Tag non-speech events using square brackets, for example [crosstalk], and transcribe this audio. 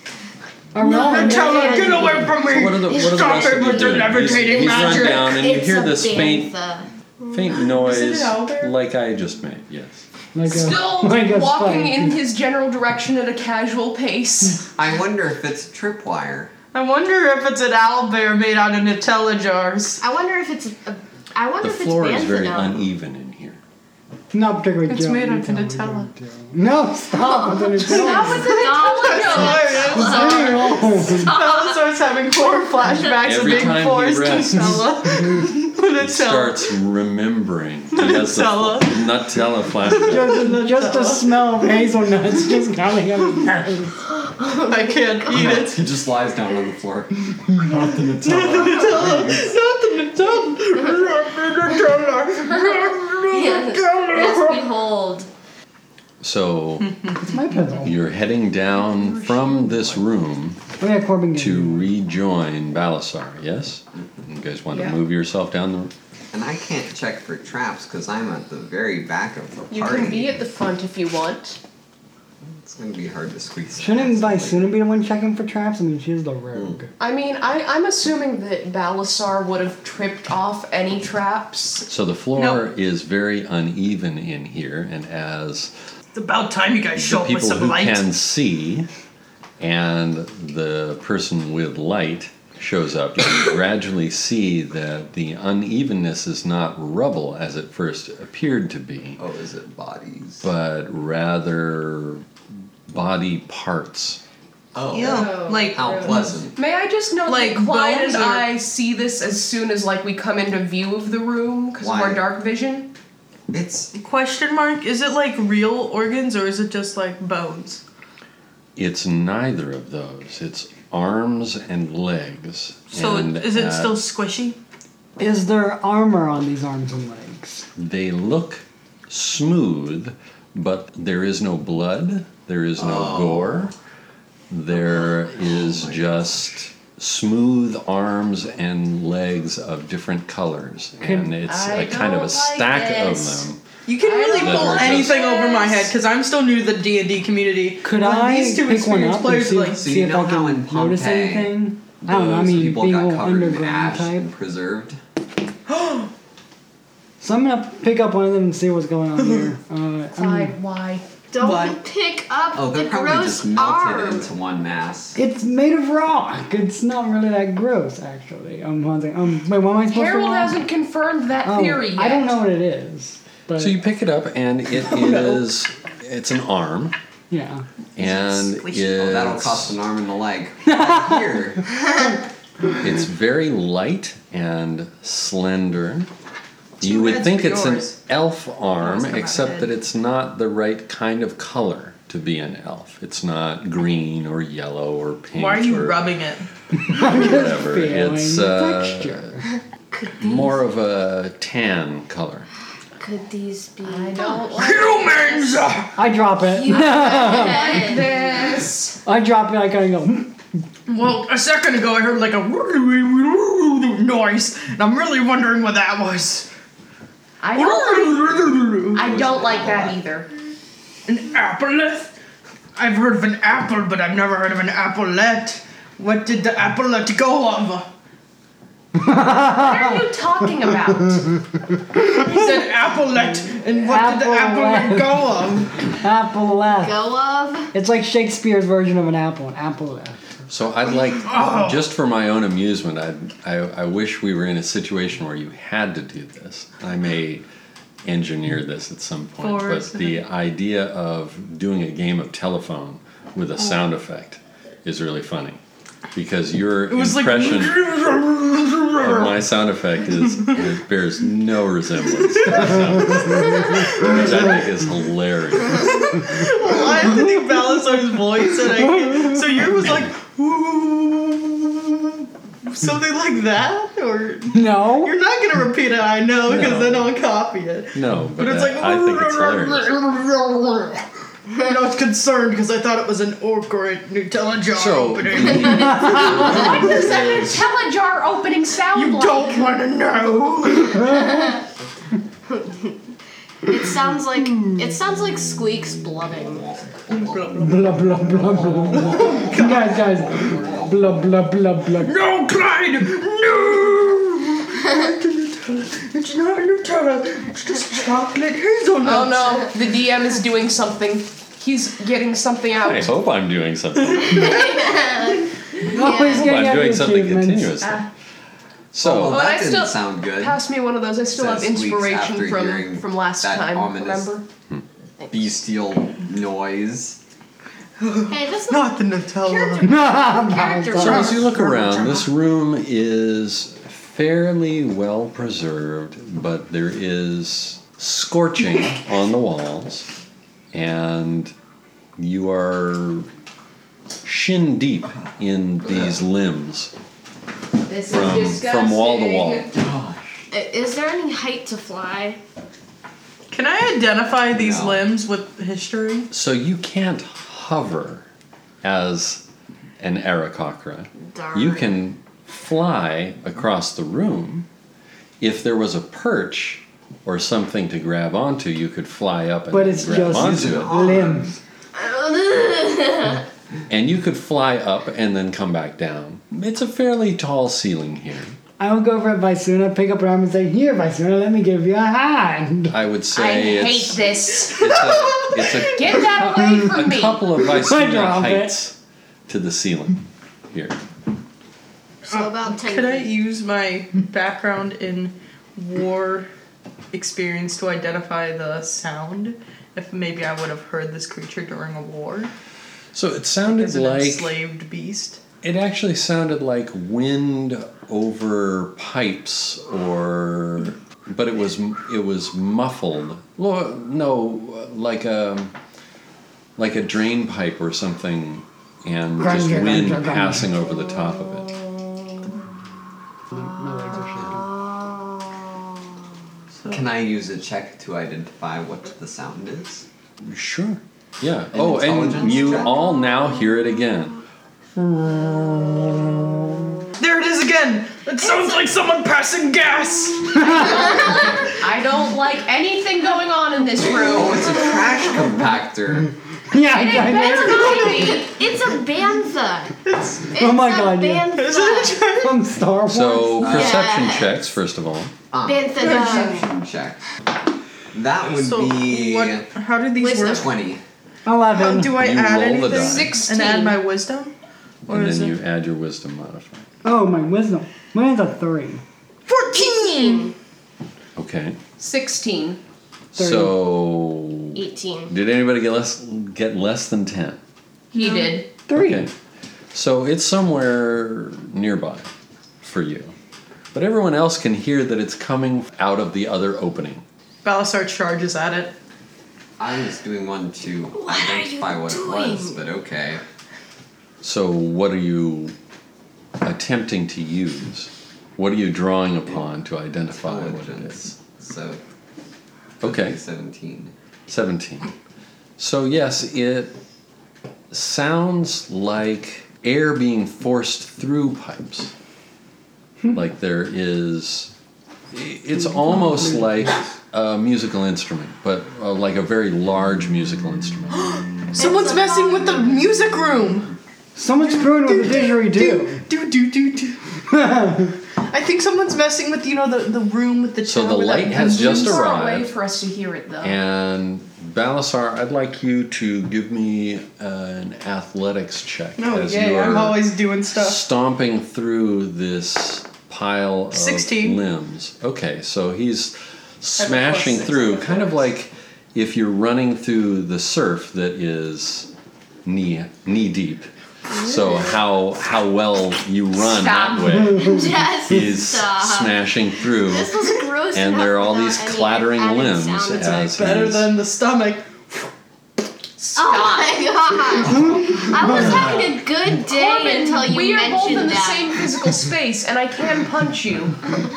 Around. Nutella, get away from me! What are the, what are the Stop rest it of you with your doing? He's, levitating he's run magic. down, and you It's hear a this faint, bantha. faint noise owlbear? like I just made. Yes. Like a- [laughs] Still like a walking [laughs] spike. in his general direction at a casual pace. [laughs] I wonder if it's a tripwire. I wonder if it's an owlbear made out of Nutella [laughs] jars. I wonder if it's. A, I wonder The Oh, if floor it's is very Bantha now. uneven in here. Not particularly It's jelly, made out of jelly, Nutella. jelly. No, stop with the Stop Oh, Nutella. with the Nutella jars. Sorry. [laughs] Bella Oh, starts having horror flashbacks Every of being time he forced to rests. Nutella. Nutella. [laughs] He starts remembering. He has the Nutella. Nutella flashback. [laughs] Just, just the smell of hazelnuts just coming out of his nose. I can't eat it. He just lies down on the floor. Not the Nutella. Nutella. Not the [laughs] Nutella. Yes. yes, behold. So It's my pillow. you're heading down from this room Oh yeah, Corbin gave me. to rejoin Balasar, yes? You guys want Yeah. to move yourself down the and I can't check for traps because I'm at the very back of the You party. can be at the front if you want. It's gonna be hard to squeeze. Shouldn't my past somebody. Suna be the one checking for traps? I mean, she's the rogue. Hmm. I mean, I, I'm assuming that Balasar would have tripped off any traps. So the floor No. is very uneven in here, and as It's about time you guys show the up with people some who light. can see and the person with light shows up, you gradually see that the unevenness is not rubble as it first appeared to be, Oh, is it bodies? but rather body parts. oh, Yeah, like how pleasant. May I just note Like, that Clyde bones and are- I see this as soon as like we come into view of the room because of Why? our dark vision? It's question mark? Is it like real organs or is it just like bones? It's neither of those. It's arms and legs. So and uh, is it at- still squishy? Is there armor on these arms and legs? They look smooth, but there is no blood, there is no gore. There is just smooth arms and legs of different colors. and it's I a kind of a don't like stack this. of them. You can I really don't pull like anything this. over my head because I'm still new to the D and D community. Could When I these two pick one experienced up and players see, like So see you if know I how in can notice Pompeii, anything? I don't know. I those mean, people being a got little covered in underground ash type. and preserved. So I'm gonna pick up one of them and see what's [laughs] going on here. Uh, I mean, Clyde, why? Don't Why? pick up Oh, the they're probably gross just melted arm. into one mass. it's made of rock. It's not really that gross, actually. I'm haunting. Um, wait, what am I supposed to? Harold roll? hasn't confirmed that Oh, theory yet. I don't know what it is, but So you pick it up and it is it's an arm yeah, and squishy? it's, Oh, that'll cost an arm and a leg. [laughs] Right Here, [clears throat] it's very light and slender. You Too would bad think for it's an yours. elf arm, Yours come out except that good. it's not the right kind of color to be an elf. It's not green or yellow or pink. Why are you or rubbing it? Whatever. feeling It's uh, texture. Could these, more of a tan color. could these be? I don't like Humans. I drop it. Head. [laughs] this. I drop it. I kind of go. [laughs] "Hmm." Well, a second ago I heard like a [laughs] noise, and I'm really wondering what that was. I don't. Like, An I don't like that either. applet? I've heard of an apple, but I've never heard of an applet. What did the applet go of? What are you talking about? He said applet, and what did the applet Applet. go of? Apple left. Go of. It's like Shakespeare's version of an apple. An apple left. So I'd like, Oh. just for my own amusement, I'd, I, I wish we were in a situation where you had to do this. I may engineer this at some point, Or but the idea of doing a game of telephone Oh. with a sound effect is really funny because your It was impression like. of my sound effect is it bears no resemblance, to my sound [laughs] effect, which I think is hilarious. [laughs] I have to do Balasar's voice, and I can't. So yours was like, "Ooh," something like that, or No. you're not gonna repeat it. I know, because No. then I'll copy it. No, but, But it's that- like, I think it's [laughs] hilarious. and I was concerned because I thought it was an orc or a Nutella jar So opening. the- What does that Nutella jar opening [laughs] sound You like? don't want [laughs] to know. It sounds like it sounds like squeaks blubbing. Blah blah blah blah. guys, guys. Blah blah blah blah. Oh, no, Clyde, no. It's not a Nutella. It's just chocolate hazelnut. Oh no, the DM is doing something. He's getting something out. I hope I'm doing something. Always Yeah. Well, getting I'm out doing your something achievements. [laughs] continuously. Ah. So, Oh, well, that I didn't still- sound good. Pass me one of those. I still have Says weeks after inspiration hearing from from last that time. ominous- Remember? Bestial noise. Hey, that's not Not the Nutella. character. so as work. you look around, this room is fairly well preserved, but there is scorching on the walls, and you are shin deep in these limbs. This From- from wall to wall. disgusting. I- Is there any height to fly? Can I identify these No. limbs with history? So you can't hover as an Arakakra. Darn. You can fly across the room. If there was a perch or something to grab onto, you could fly up and But it's grab just onto it. limbs. And you could fly up and then come back down. It's a fairly tall ceiling here. I would go over to Visuna, pick up her arm, and say, "Here, Visuna, let me give you a hand." [laughs] I would say it's, this. it's a, [laughs] it's a Get that away from a couple of Vicina drop it. heights to the ceiling here. So about ten. Could I feet. use my background in war experience to identify the sound? If maybe I would have heard this creature during a war So it sounded as an like enslaved beast. It actually sounded like wind over pipes, or but it was it was muffled. Lo- No, like a like a drain pipe or something, and just Grunge, wind grunge, grunge. passing over the top of it. My legs are shaking. Oh. So Can I use a check to identify what the sound is? Sure. Yeah. oh, and intelligence you check? all now hear it again. there it is again. It sounds like someone passing gas. I don't like anything going on in this Oh, [laughs] room. it's a trash compactor. Yeah, It I know. better not be. It's a bantha. It's Oh my a God, yeah. Bantha. Is it a tra- from Star Wars. So perception Yes. checks first of all. Ah, Bantha dog. perception check. That would [laughs] So be what? How do these Wisdom. work? twenty. Um, eleven. do I You add roll the anything die. and add 16. my wisdom? Or And is then it you add your wisdom modifier. oh my wisdom. Mine's a three. 14? Okay. 16. So Eighteen. did anybody get less get less than ten? He did. [laughs] Three. Okay. So it's somewhere nearby for you. But everyone else can hear that it's coming out of the other opening. Balasar charges at it. I was doing one to are you identify what it was, doing? but okay. So what are you attempting to use? What are you drawing upon to identify Oh, what it is? Intelligence. So Okay, seventeen. 17. So yes, it sounds like air being forced through pipes. Like there is it's almost like a musical instrument, but uh, like a very large musical instrument. Someone's messing with the music room. Someone's screwing with the didgeridoo. Do do do do. I think someone's messing with you know the, the room with the. So chair the with light that- [laughs] has just Too far away arrived, for us to hear it though. and Balasar, I'd like you to give me an athletics check No, as yay! you are Oh, I'm always doing stuff. stomping through this pile of 16. limbs. Okay, so he's smashing six through, kind of like if you're running through the surf that is knee knee deep. So how how well you run that Stop. way Just is stop. smashing through, This was gross. and enough there are all these without any clattering added limbs sound Oh effects. as Better he's- than the stomach. Oh my god! I was having a good day Corbin, until you we are mentioned both in the that. same [laughs] physical space, and I can punch you.